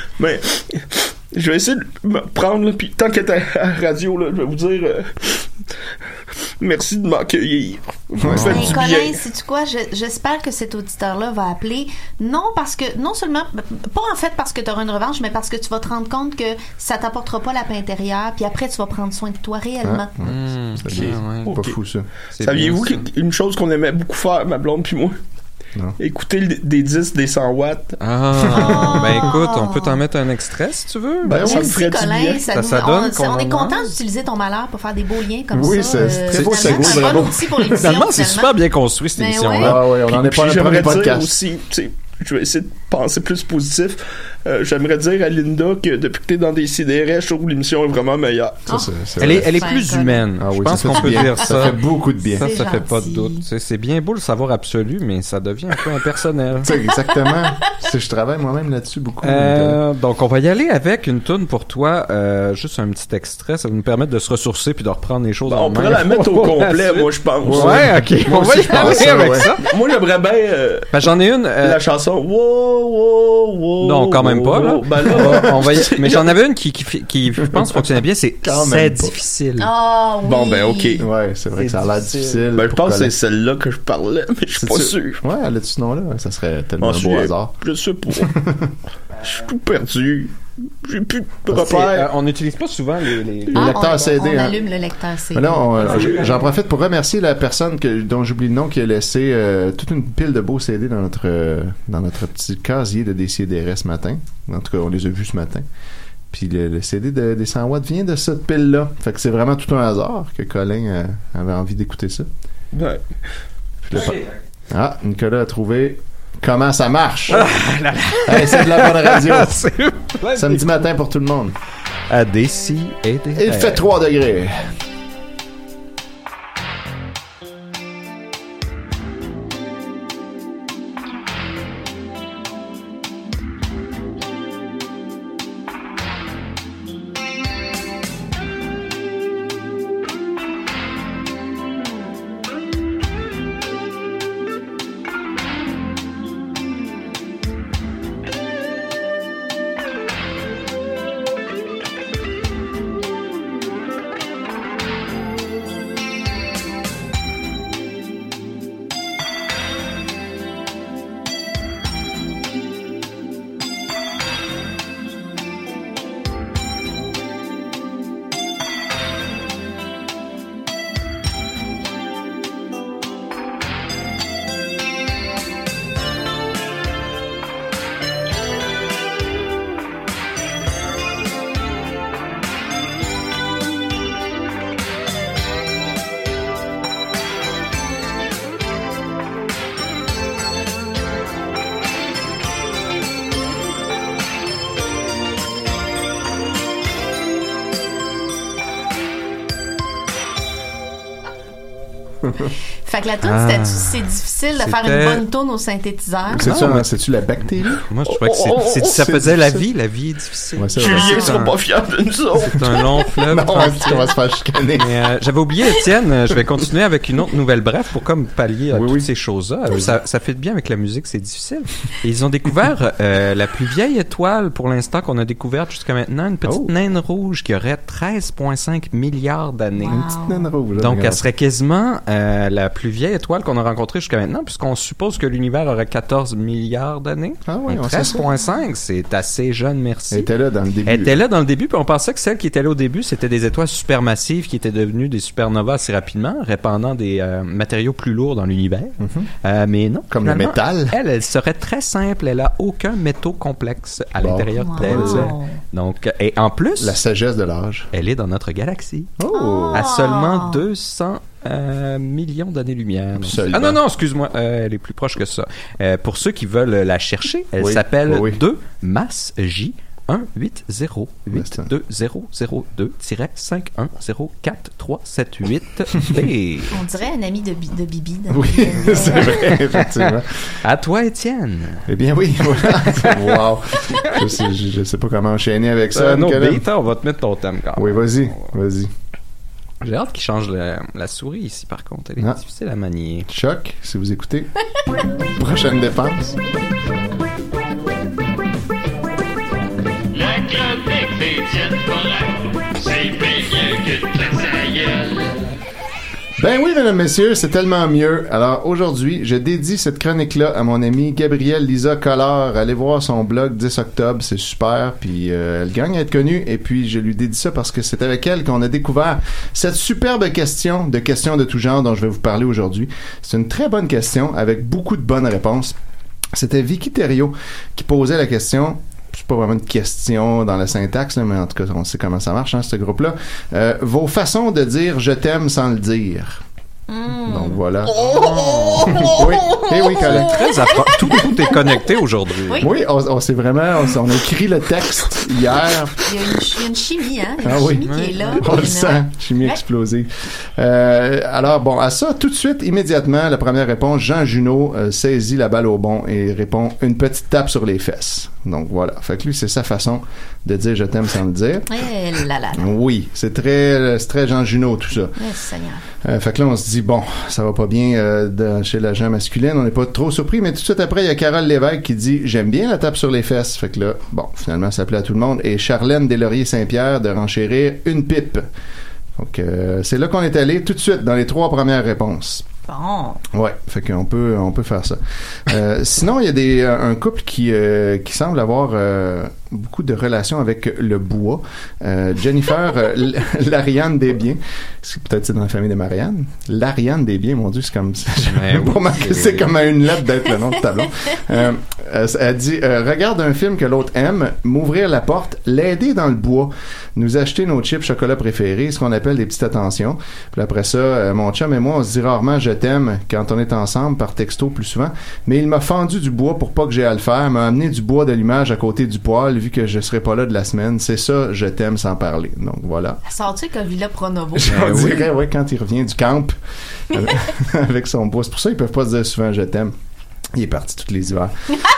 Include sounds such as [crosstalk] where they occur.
Mais je vais essayer de me prendre, là, puis tant qu'elle est à la radio, là, je vais vous dire euh, merci de m'accueillir. Vous me faites Mais du Colin, euh, bien. sais-tu quoi? Je- J'espère que cet auditeur-là va appeler. Non, parce que, non seulement, pas en fait parce que tu auras une revanche, mais parce que tu vas te rendre compte que ça t'apportera pas la paix intérieure, puis après, tu vas prendre soin de toi réellement. Mm. Hmm, ouais, Pas Ok. fou, ça. c'est Saviez-vous bien, ça. qu'une chose qu'on aimait beaucoup faire, ma blonde puis moi? Non. Écouter le- des 10, des 100 watts. Ah, ben écoute, on peut t'en mettre un extrait si tu veux. Ben, oui. ça me ferait Merci, du Colin. bien. Ça Ça, nous- ça donne on, ça- on est qu'on content avance. d'utiliser ton malheur pour faire des beaux liens comme Oui, c'est- ça. c'est très euh, beau, finalement, c'est c'est un beau, bon outil pour l'émission. Finalement, c'est finalement. super bien construit cette Ben émission-là. Ah ouais, on en est Puis pas à le j'aimerais premier dire podcast. aussi, tu sais, je vais essayer de penser plus positif. Euh, j'aimerais dire à Linda que depuis que t'es dans des sidérés, je trouve que l'émission est vraiment meilleure. Ça, c'est- c'est Elle vrai. est, elle est Ça plus donne. humaine. Ah oui, Je pense ça fait qu'on du peut bien. dire ça. ça. fait beaucoup de bien. Ça, C'est ça fait pas de gentil. doute. C'est- C'est bien beau le savoir absolu, mais ça devient un peu impersonnel. [laughs] C'est exactement. C'est- je travaille moi-même là-dessus beaucoup. Euh, donc, on va y aller avec une toune pour toi. euh, juste un petit extrait. Ça va nous permettre de se ressourcer puis de reprendre les choses Ben, en on main. pourrait la mettre au [laughs] Pour la complet, suite. moi, je pense. Ouais, ok. Moi on va aussi, y je pense aller ça, avec ouais. ça. Moi, j'aimerais bien euh, Ben, J'en ai une. euh, la chanson Wow, wow, wow. non, quand même même pas, là. Oh, ben là, On va y- [laughs] Mais j'en avais une qui, qui, fi- qui, je pense, fonctionnait bien. C'est Quand c'est même pas. difficile. Ah oui. Bon, ben, ok. Ouais, c'est vrai que ça a l'air C'est difficile. Ben, je pour pense que c'est Colette. celle-là que je parlais, mais je suis pas C'est-tu- sûr. Ouais, elle a-tu ce nom-là? Ça serait Je tellement m'en un beau souviens. hasard. Je [laughs] sais pas. Je suis tout perdu. J'ai plus de Parce que, repères. euh, on n'utilise pas souvent les. Le Ah, lecteur on- CD, hein. On allume le lecteur CD. Mais là, on- j- j'en profite pour remercier la personne que, dont j'oublie le nom qui a laissé euh, toute une pile de beaux CD dans notre, euh, dans notre petit casier de DCDR ce matin. En tout cas, on les a vus ce matin. Puis le, le CD de, des 100 watts vient de cette pile-là. Fait que c'est vraiment tout un hasard que Colin euh, avait envie d'écouter ça. Ouais. Puis le- Ah, Nicolas a trouvé comment ça marche. Hey, c'est de la bonne radio. Samedi matin pour tout le monde. À des si et des. Il fait 3 degrés. Fait que la toune, Ah. c'était- c'est difficile de faire C'était- une bonne toune au synthétiseur. C'est-tu Ah, un- mais- c'est-tu la bactérie? Moi, je trouvais que c'est- c'est- ça c'est faisait la vie. difficile. La vie est difficile. Ouais, ça, ouais. Julien euh, c'est sera un- pas fier de nous autres. C'est un long fleuve. Non, on dit qu'on va se faire [laughs] chicaner. Mais euh, j'avais oublié, Étienne, euh, je vais continuer avec une autre nouvelle bref pour comme pallier à toutes ces choses-là. Euh, Ça, ça fait bien avec la musique, c'est difficile. Et ils ont découvert euh, la plus vieille étoile pour l'instant qu'on a découverte jusqu'à maintenant, une petite Oh. naine rouge qui aurait 13,5 milliards d'années. Wow. Naine rouge, là, Donc, elle regarde. serait quasiment euh, la plus vieille étoile qu'on a rencontrée jusqu'à maintenant, puisqu'on suppose que l'univers aurait 14 milliards d'années. Ah oui, Donc, on sait ça. 13,5, c'est assez jeune, merci. Elle était là dans le début. Elle était là dans le début, puis on pensait que celles qui étaient là au début, c'était des étoiles supermassives qui étaient devenues des supernovas assez rapidement, répandant des euh, matériaux plus lourds dans l'univers. Euh, mais non. Mhm. Comme le finalement, métal. Elle, elle serait très simple. Elle a aucun métaux complexe à Bon. l'intérieur Wow. d'elle. Donc, euh, et en plus, La sagesse de l'âge. elle est dans notre galaxie Oh! à seulement 200 euh, millions d'années-lumière. Donc, Absolument. Ah non, non, excuse-moi, euh, elle est plus proche que ça. Euh, pour ceux qui veulent la chercher, elle Oui, s'appelle oui, oui. 2 masse J [laughs] 1-8-0-8-2-0-0-2-5-1-0-4-3-7-8-B. On dirait un ami de, Bi- de Bibi. dans- Oui, [laughs] c'est vrai, effectivement. À toi, Étienne. Eh bien, oui, [laughs] voilà. wow. Je sais, je- je sais pas comment enchaîner avec ça, Euh, non, Nicolas. Beta, on va te mettre ton thème quand même. Oui, vas-y, vas-y. J'ai hâte qu'il change le- la souris ici, par contre. Elle est Ah. difficile à manier. Choc, si vous écoutez. Prochaine dépense. La chronique des tiennes c'est payé que ta Ben oui, mesdames, messieurs, c'est tellement mieux. Alors aujourd'hui, je dédie cette chronique-là à mon amie Gabrielle Lisa Collard. Allez voir son blog 10 octobre, c'est super. Puis euh, elle gagne à être connue. Et puis je lui dédie ça parce que c'est avec elle qu'on a découvert cette superbe question de questions de tout genre dont je vais vous parler aujourd'hui. C'est une très bonne question avec beaucoup de bonnes réponses. C'était Vicky Thériault qui posait la question. C'est pas vraiment une question dans la syntaxe, là, mais en tout cas, on sait comment ça marche, hein, ce groupe-là. Euh, vos façons de dire je t'aime sans le dire. Donc voilà. [laughs] oui, eh oui, Colin. Très appro- tout, tout est connecté aujourd'hui. Oui. Oui, on, on s'est vraiment, on, s'est- on a écrit le texte hier. Il y a une, ch- il y a une chimie, hein? Il y a Ah une oui. chimie qui est là. On le Une- sent, chimie Ouais. explosée. Euh, alors bon, à ça, tout de suite, immédiatement, la première réponse, Jean Junot euh, saisit la balle au bon et répond une petite tape sur les fesses. Donc voilà, fait que lui, c'est sa façon de dire je t'aime sans le dire. Eh là là là. Oui, c'est très, c'est très Jean Junot tout ça. Eh, Seigneur. Euh, fait que là, on se dit, bon, ça va pas bien euh, dans- chez l'agent masculine. On n'est pas trop surpris, mais tout de suite après, il y a Carole Lévesque qui dit, j'aime bien la tape sur les fesses. Fait que là, bon, finalement, ça plaît à tout le monde. Et Charlène Deslauriers-Saint-Pierre de renchérir une pipe. Donc, euh, c'est là qu'on est allé tout de suite dans les trois premières réponses. Bon. Ouais, fait qu'on peut on peut faire ça. Euh, [laughs] sinon, il y a des un couple qui euh, qui semble avoir euh, beaucoup de relations avec le bois. Euh, Jennifer [laughs] euh, L- Lariane Desbiens, c'est peut-être c'est dans la famille de Marianne. Lariane Desbiens, mon dieu, c'est comme Ben j'avais oui, pas remarqué c'est- que c'est comme à une lettre d'être le nom du [laughs] tableau. Euh, euh, elle dit euh, regarde un film que l'autre aime, m'ouvrir la porte, l'aider dans le bois, nous acheter nos chips chocolat préférés, ce qu'on appelle des petites attentions. Puis après ça, euh, mon chum et moi, on se dit rarement je t'aime quand on est ensemble par texto plus souvent, mais il m'a fendu du bois pour pas que j'ai à le faire, m'a amené du bois d'allumage à côté du poêle vu que je serais pas là de la semaine. C'est ça, je t'aime sans parler. Donc voilà. Sors-tu avec un [laughs] Villa Pronovo? On dirait, ouais, quand il revient du camp euh, [laughs] avec son bois. C'est pour ça qu'ils peuvent pas se dire souvent je t'aime. Il est parti tous les hivers.